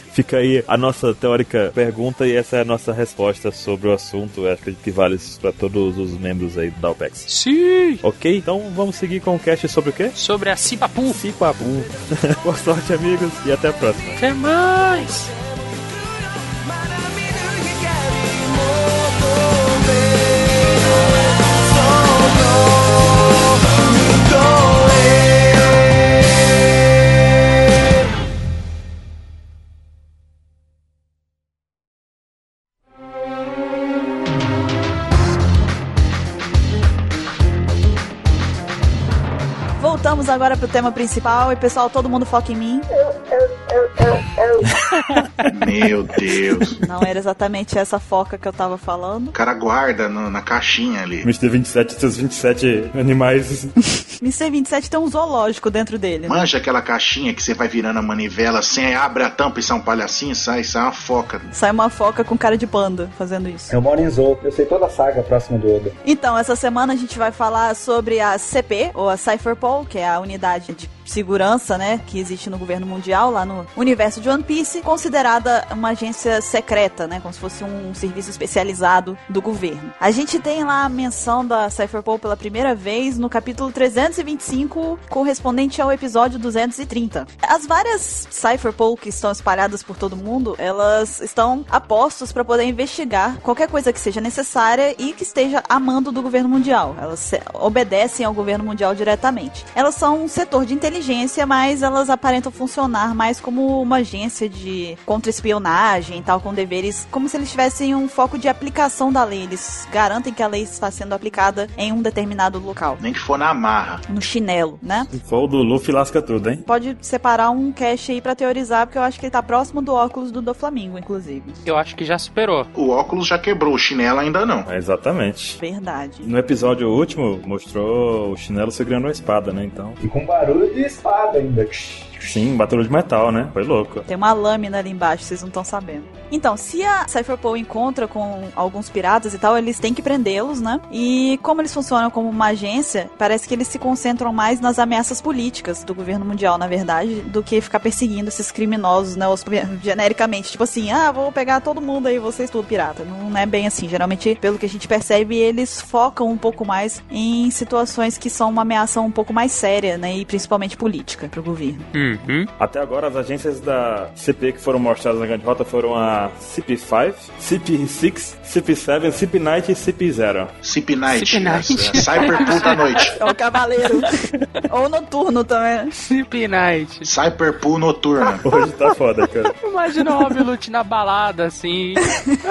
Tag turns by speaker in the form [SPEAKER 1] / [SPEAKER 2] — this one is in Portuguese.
[SPEAKER 1] Fica aí a nossa teórica pergunta e essa é a nossa resposta sobre o assunto. Eu acredito que vale isso pra todos os membros aí da OPEX.
[SPEAKER 2] Sim!
[SPEAKER 1] Ok? Então vamos seguir com o cast sobre o quê?
[SPEAKER 2] Sobre a Cipapu.
[SPEAKER 1] Cipapu. Boa sorte, amigos, e até a próxima.
[SPEAKER 2] Até mais!
[SPEAKER 3] 2000. Voltamos agora pro tema principal e pessoal, todo mundo foca em mim.
[SPEAKER 4] Meu Deus.
[SPEAKER 3] Não era exatamente essa foca que eu tava falando.
[SPEAKER 4] O cara guarda no- na caixinha ali.
[SPEAKER 1] Mr. 27, seus 27 animais.
[SPEAKER 3] Mr. 27 tem um zoológico dentro dele. né?
[SPEAKER 4] Manja aquela caixinha que você vai virando a manivela assim, aí abre a tampa e sai um palhacinho, sai, sai uma foca.
[SPEAKER 3] Sai uma foca com cara de panda fazendo isso.
[SPEAKER 5] Eu moro em Zou, eu sei toda a saga próxima do Oda.
[SPEAKER 3] Então, essa semana a gente vai falar sobre a CP, ou a Cypherpol, que é a unidade de segurança, né, que existe no governo mundial, lá no universo de One Piece, considerada uma agência secreta, né, como se fosse um serviço especializado do governo. A gente tem lá a menção da Cypherpol pela primeira vez no capítulo 325, correspondente ao episódio 230. As várias Cypherpol que estão espalhadas por todo mundo, elas estão a postos para poder investigar qualquer coisa que seja necessária e que esteja a mando do governo mundial. Elas se- obedecem ao governo mundial diretamente. Elas são um setor de inteligência, mas elas aparentam funcionar mais como uma agência de contra-espionagem e tal, com deveres como se eles tivessem um foco de aplicação da lei. Eles garantem que a lei está sendo aplicada em um determinado local.
[SPEAKER 4] Nem que for na amarra.
[SPEAKER 3] No chinelo, né?
[SPEAKER 1] Se for o do Luffy, lasca tudo, hein?
[SPEAKER 3] Pode separar um cache aí pra teorizar, porque eu acho que ele tá próximo do óculos do Doflamingo, inclusive.
[SPEAKER 2] Eu acho que já superou.
[SPEAKER 4] O óculos já quebrou, o chinelo ainda não.
[SPEAKER 1] exatamente.
[SPEAKER 3] Verdade.
[SPEAKER 1] No episódio último, mostrou o chinelo segurando uma espada, né? Então,
[SPEAKER 5] E com barulho de espada ainda.
[SPEAKER 1] sim, batalha de metal, né? Foi louco.
[SPEAKER 3] Tem uma lâmina ali embaixo, vocês não estão sabendo. Então, se a Cypherpole encontra com alguns piratas e tal, eles têm que prendê-los, né? E como eles funcionam como uma agência, parece que eles se concentram mais nas ameaças políticas do governo mundial, na verdade, do que ficar perseguindo esses criminosos, né? Os, genericamente, tipo assim, ah, vou pegar todo mundo aí, vocês tudo pirata. Não é bem assim. Geralmente, pelo que a gente percebe, eles focam um pouco mais em situações que são uma ameaça um pouco mais séria, né? E principalmente política pro governo.
[SPEAKER 2] Hum. Uhum.
[SPEAKER 1] Até agora, as agências da CP que foram mostradas na grande rota foram a CP5, CP6, CP7, CP9 e CP0.
[SPEAKER 4] Cip Night.
[SPEAKER 2] Cip Night.
[SPEAKER 4] Essa- Cyberpunk à é, noite.
[SPEAKER 3] É o cavaleiro. Ou noturno também.
[SPEAKER 2] Sleep Night.
[SPEAKER 4] Cyberpool noturna.
[SPEAKER 1] Hoje tá foda, cara.
[SPEAKER 2] Imagina o Rob Lute na balada, assim.